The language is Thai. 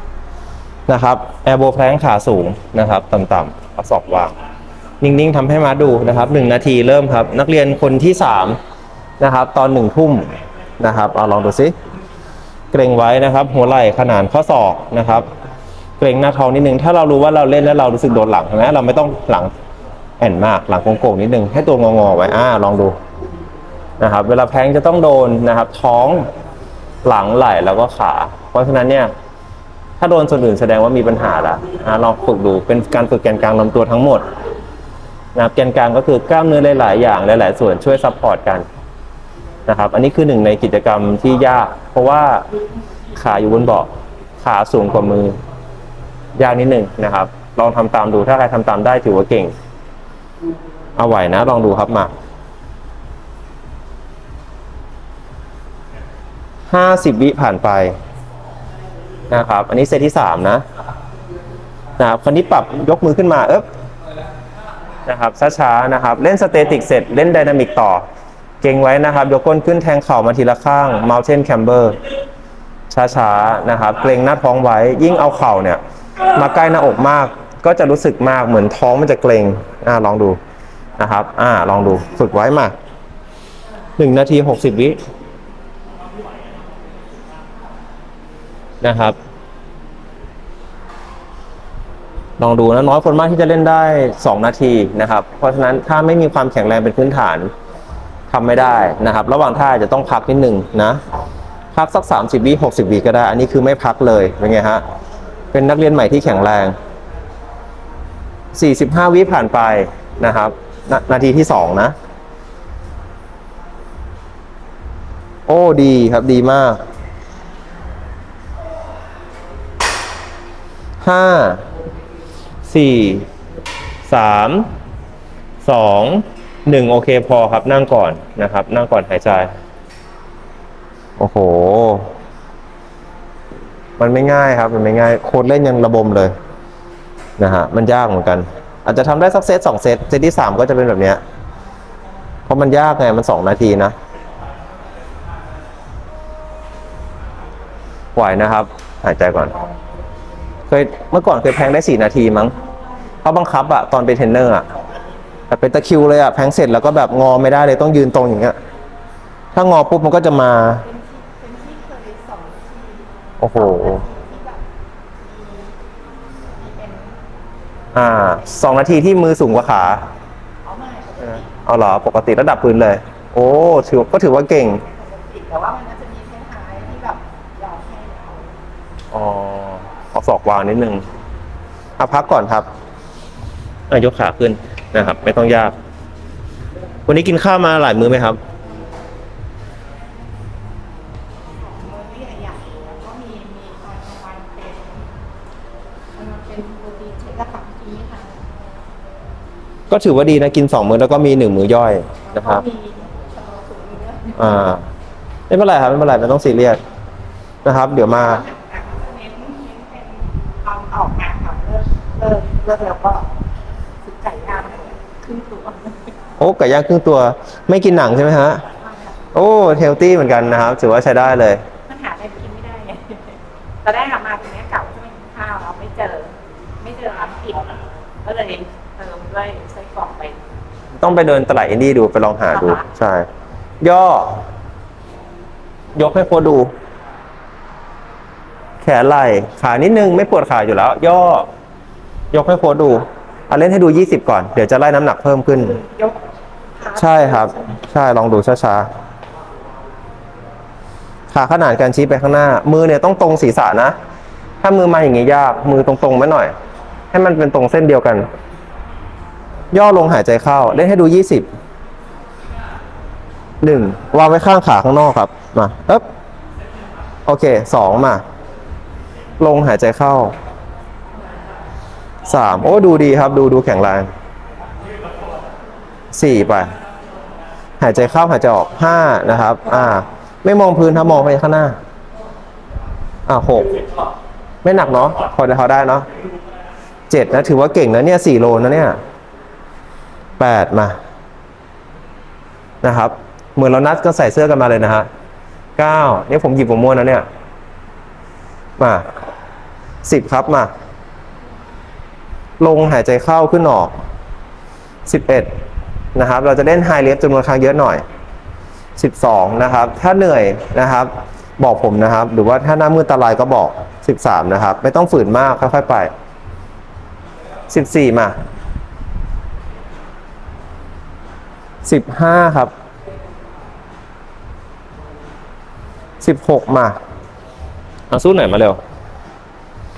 นะครับแอร์โบแพลงขาสูงนะครับต่ำๆเอาศอกวาง นิ่งๆทำให้มาดูนะครับหนึ่งนาทีเริ่มครับ นักเรียนคนที่สามนะครับตอนหนึ่งทุ่มนะครับเอาลองดูซิ เกรงไว้นะครับ หัวไหล่ขนานข้อศอกนะครับ เกรงหน้าท้องนิดนึง ถ้าเรารู้ว่าเราเล่นแล้วเรารู้สึกโดนหลังใช่ไหมเราไม่ต้องหลังแอนมากหลังโก่งๆนิดนึงให้ตัวงอๆไว้อ่าลองดูนะครับ เวลาแพลงจะต้องโดนนะครับ ท้องหลังไหล่แล้วก็ขา ราะฉะนั้นเนี่ยถ้าโดนส่วนอื่นแสดงว่ามีปัญหาละอะลองฝึกดูเป็นการฝึกแกนกลางลำตัวทั้งหมดนะครับแกนกลางก็คือกล้ามเนื้อหลาย ๆ อย่างหลาย ๆ ส่วนช่วยซัพพอร์ตกันนะครับ อันนี้คือหนึ่งในกิจกรรมที่ยาก เพราะว่าขาอยู่บนเบาะขาสูงกว่ามือ ยากนิดหนึ่งนะครับ ลองทำตามดูถ้าใครทำตามได้ถือว่าเก่ง เอาไหวนะ ลองดูครับมาห้าสิบวิผ่านไป นะครับ อันนี้เซตที่สามนะนะครับคราวนี้ปรับยกมือขึ้นมาเอ๊บนะครับช้าๆนะครับ เล่นสเตติกเสร็จเล่นไดนามิกต่อ เก่งไว้นะครับ ยกก้นขึ้นแทงเข่ามาทีละข้าง Mountain Camber ช้าๆนะครับ เกรงหน้าท้องไว้ยิ่งเอาเข่าเนี่ยมาใกล้หน้าอกมากก็จะรู้สึกมากเหมือนท้องมันจะเกรงอ่าลองดูนะครับ อ่าลองดูฝึกไว้มาหนึ่งนาทีหกสิบวิ นะครับ ลองดูนะน้อยคนมากที่จะเล่นได้ 2 นาทีนะครับ เพราะฉะนั้นถ้าไม่มีความแข็งแรงเป็นพื้นฐานทำไม่ได้นะครับ ระหว่างท่าจะต้องพักนิดหนึ่งนะ พักสัก 30วิ60วิก็ได้ อันนี้คือไม่พักเลยเป็นไงฮะเป็นนักเรียนใหม่ที่แข็งแรง 45วิผ่านไปนะครับนนาทีที่ 2 นะ โอ้ดีครับดีมาก ห้าสี่สามสองหนึ่งโอเคพอครับนั่งก่อนนะครับ นั่งก่อนหายใจ โอ้โห มันไม่ง่ายครับ มันไม่ง่ายโค้ดเล่นยังระบมเลยนะฮะมันยากเหมือนกัน อาจจะทำได้สักเซตสองเซตเซตที่สามก็จะเป็นแบบเนี้ยเพราะมันยากไงมันสองนาทีนะไหวนะครับ หายใจก่อน เคยเมื่อก่อนเคยแพงได้สี่นาทีมั้งเขาบังคับอะตอนเป็นเทรนเนอร์อะแต่เป็นตะคิวเลยอะแพงเสร็จแล้วก็แบบงอไม่ได้เลยต้องยืนตรงอย่างเงี้ยถ้างอปุ๊บมันก็จะมาโอ้โหอ่าสองนาทีที่มือสูงกว่าขาเออเอาเหรอปกติระดับพื้นเลย โอ้ถือก็ถือว่าเก่ง แต่ว่ามันก็จะมีท้ายๆที่แบบยอมให้เรา อ๋อเอา ศอกวางนิดนึงเอาพักก่อนครับเอายกขาขึ้นนะครับ ไม่ต้องยาก วันนี้กินข้าวมาหลายมื้อไหมครับมือที่ใหญ่ๆแล้วก็มีมีตอนกลางวันเป็นมันเป็นโปรตีนเช็คละสองทีค่ะก็ถือว่าดีนะกินสองมื้อแล้วก็มีหนึ่งมื้อย่อยแล้วนะคก็รับมีสโลสูงอยู่ด้วยอ่า ไม่เป็นไรครับไม่เป็นไรไม่ต้องซีเรียสนะครับ เดี๋ยวมา แต่ก็จะเน้นเน้นเป็นตอนออกงานค่ะเลิกเลิกเลิกแล้วก็สึกไก่ย่างครึ่งตัวโอ้ไก่ย่างครึ่งตัว ไม่กินหนังใช่ไหมฮะ โอ้เฮลตี้เหมือนกันนะครับถือว่าใช้ได้เลยมันหาอะไรกินไม่ได้ไงตอนแรกอะมาตรงเนี้ยกะว่าจะไปกินข้าวเราไม่เจอ ไม่เจอร้านปิดก็เลยเติมด้วยไส้กรอกไป ต้องไปเดินตลาดอินดี้ดูไปลองหาดูเหรอคะใช่ ย่อ ยกให้โค้ดดู แขนไหล่ขานิดนึงไม่ปวดขาอยู่แล้ว ย่อ ยกให้โค้ดดูเอาเล่นให้ดู 20 ก่อน เดี๋ยวจะไล่น้ำหนักเพิ่มขึ้น ยกขาใช่ครับ ใช่ลองดูช้าๆขาขนาดการชี้ไปข้างหน้า มือเนี่ยต้องตรงศีรษะนะ ถ้ามือมาอย่างงี้ยาก มือตรงๆไว้หน่อย ให้มันเป็นตรงเส้นเดียวกัน ย่อลงหายใจเข้า เล่นให้ดูยี่สิบหนึ่งวางไว้ข้างขาข้างนอกครับ มาเอ๊บโอเคสองมา ลงหายใจเข้า สามโอ้ดูดีครับ ดูดูแข็งแรงสี่ไป หายใจเข้าหายใจออกห้านะครับ อ่า ไม่มองพื้นครับมองไปข้างหน้า อ่าหกไม่หนักเนาะพอจะเขาได้เนาะเจ็ดนะ ถือว่าเก่งนะเนี่ยสี่โลนะเนี่ยแปดมานะครับ เหมือนเรานัดก็ใส่เสื้อกันมาเลยนะฮะเก้านี่ผมหยิบผมม้วนนะเนี่ย มาสิบครับมา ลงหายใจเข้าขึ้นออกสิบเอ็ดนะครับ เราจะเล่นไฮเลฟจำนวนครั้งเยอะหน่อยสิบสองนะครับ ถ้าเหนื่อยนะครับ บอกผมนะครับ หรือว่าถ้าหน้ามืดตาลายก็บอกสิบสามนะครับ ไม่ต้องฝืนมากค่อยๆไปสิบสี่มาสิบห้าครับสิบหกมาเอาสู้หน่อยมาเร็ว